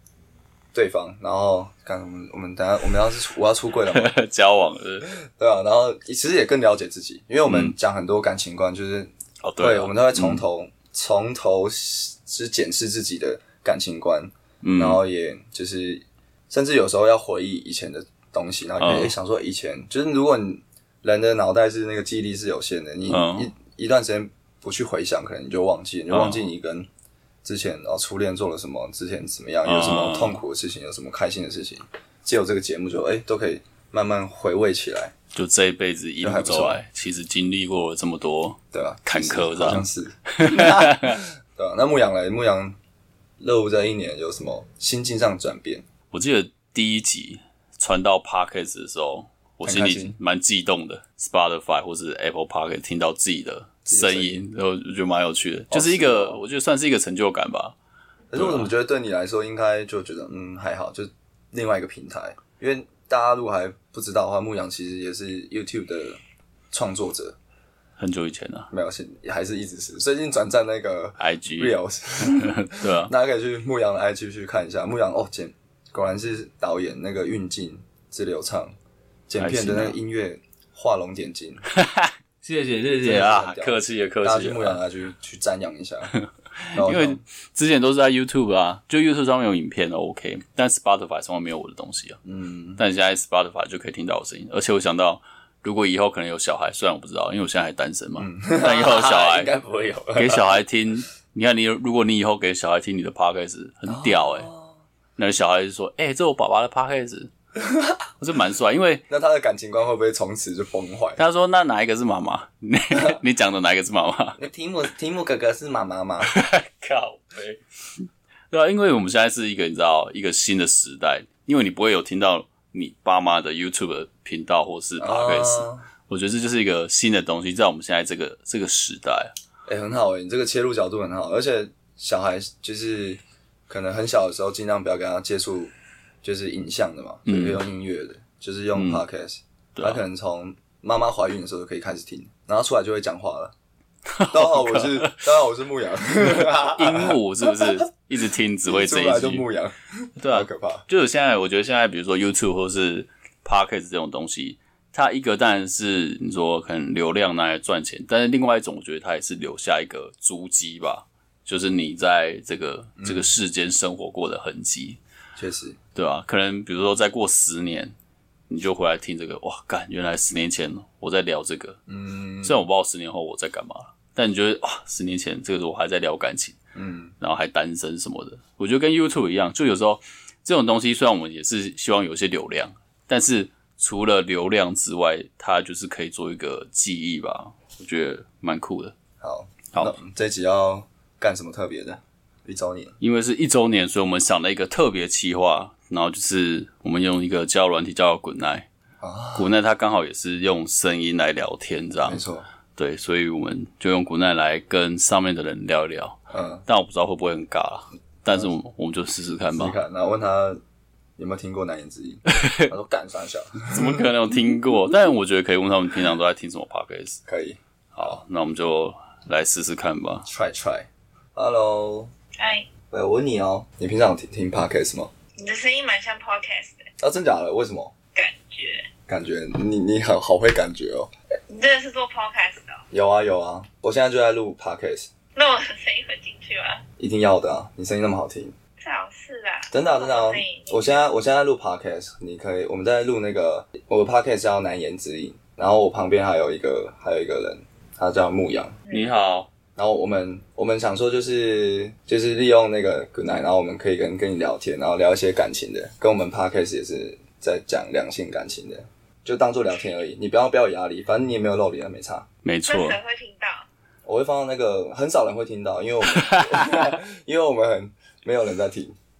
对方。然后，看我们我们等下我们要是出我要出柜了嘛， 交往是不是对啊，然后其实也更了解自己，因为我们讲很多感情观，就是哦，对，对啊，我们都会从头从、头去检视自己的感情观，嗯然后也就是甚至有时候要回忆以前的东西，然后你可以、嗯诶想说以前就是如果你人的脑袋是那个记忆力是有限的，你一、嗯一段时间不去回想，可能你就忘记，你就忘记你跟之前哦初恋做了什么，之前怎么样，有什么嗯痛苦的事情，有什么开心的事情，借由这个节目就哎、诶都可以慢慢回味起来，就这一辈子一路走来，其实经历过了这么多，对吧、坎坷这样好像是， 对啊吧、那牧羊嘞，牧羊乐舞这一年有什么心境上转变？我记得第一集传到 podcast 的时候，我心很开里心蛮激动的。Spotify 或是 Apple Podcast 听到自己的声音，然后觉得蛮有趣的，就是一是个哦我觉得算是一个成就感吧。可啊是我怎么觉得对你来说，应该就觉得嗯还好，就另外一个平台，因为大家如果还不知道的话，牧羊其实也是 YouTube 的创作者，很久以前了、没有现还是一直是，最近转战那个 i g Reels， 对啊， 大家可以去牧羊的 IG 去看一下，牧羊哦剪果然是导演那个运镜之流畅，剪片的还行那个啊音乐画龙点睛，谢谢谢真谢的是啊很，屌客气了客大家气去牧了羊啊。大家去去瞻仰 一下。然后因为之前都是在 YouTube 啊，就 YouTube 上面有影片的 OK，但 Spotify 上面没有我的东西啊。 嗯，但现在 Spotify 就可以听到我声音，而且我想到，如果以后可能有小孩，虽然我不知道，因为我现在还单身嘛，但以后有小嗯 应该孩不会有。给小孩听，你看你如果你以后给小孩听你的 podcast，很 屌哦哎、那小孩就说：“哎、这我爸爸的 podcast，我这蛮帅。”因为那他的感情观会不会从此就崩坏？他说：“那哪一个是妈 妈？你你讲的哪一个是妈妈那提姆提姆哥哥是妈妈吗？？”靠呗，对啊，因为我们现在是一个你知道一个新的时代，因为你不会有听到你爸妈的 YouTube 频道或是 podcast，、 啊，我觉得这就是一个新的东西，在我们现在这个这个时 代，哎、很好哎、你这个切入角度很好，而且小孩就是可能很小的时候，尽量不要跟他接触，就是影像的嘛，就嗯是用音乐的，就是用 podcast，、对他啊可能从妈妈怀孕的时候就可以开始听，然后出来就会讲话 了。大家好，我是大家好，我是牧羊， 鹦鹉是不是一直听只会 出这来一就句？牧羊，对啊好，可怕。就是现在，我觉得现在比如说 YouTube 或是 Podcast 这种东西，它一个当然是你说可能流量拿来赚钱，但是另外一种，我觉得它也是留下一个足迹吧，就是你在这个这个世间生活过的痕迹，确实，对啊，可能比如说再过十年，你就回来听这个，哇，干，原来十年前我在聊这个，嗯虽然我不知道十年后我在干嘛，但你觉得哇，十年前这个时候我还在聊感情，嗯，然后还单身什么的，我觉得跟 YouTube 一样，就有时候这种东西虽然我们也是希望有一些流量，但是除了流量之外，它就是可以做一个记忆吧，我觉得蛮酷的。好，好那我们这一集要干什么特别的？一周年，因为是一周年，所以我们想了一个特别企划，然后就是我们用一个交友软体叫 Good Night，啊 Good Night 它刚好也是用声音来聊天这样没，错，对，所以我们就用 Good Night 来跟上面的人聊一聊。嗯。但我不知道会不会很尬啦，但是我们我们就试试看试吧试。看，然后问他有没有听过《难言 之隐》，他说干三小，怎么可能有听过？但我觉得可以问他们平常都在听什么 podcast。可以好，那我们就来试试看吧。 try try。Hello，嗨，喂，我问你哦，你平常有听听 podcast 吗？哎你的声音蛮像 podcast 的啊，真假的？为什么？感觉，感觉你你很好会感觉哦。你真的是做 podcast 的哦、有啊有啊，我现在就在录 podcast，那我的声音会进去吗？一定要的啊！你声音那么好听，最好是啦，真的啊、真的啊、所以我现在我现在录 podcast，你可以，我们在录那个我的 podcast 叫《难言之隐》，然后我旁边还有一个还有一个人，他叫牧羊。你好，然后我们我们想说就是就是利用那个 Good Night，然后我们可以跟跟你聊天，然后聊一些感情的，跟我们 Podcast 也是在讲两性感情的，就当做聊天而已，你不要不要有压力，反正你也没有露脸，没差。没错那，谁会听到？我会放到那个很少人会听到，因为 我们 因为我们很没有人在听，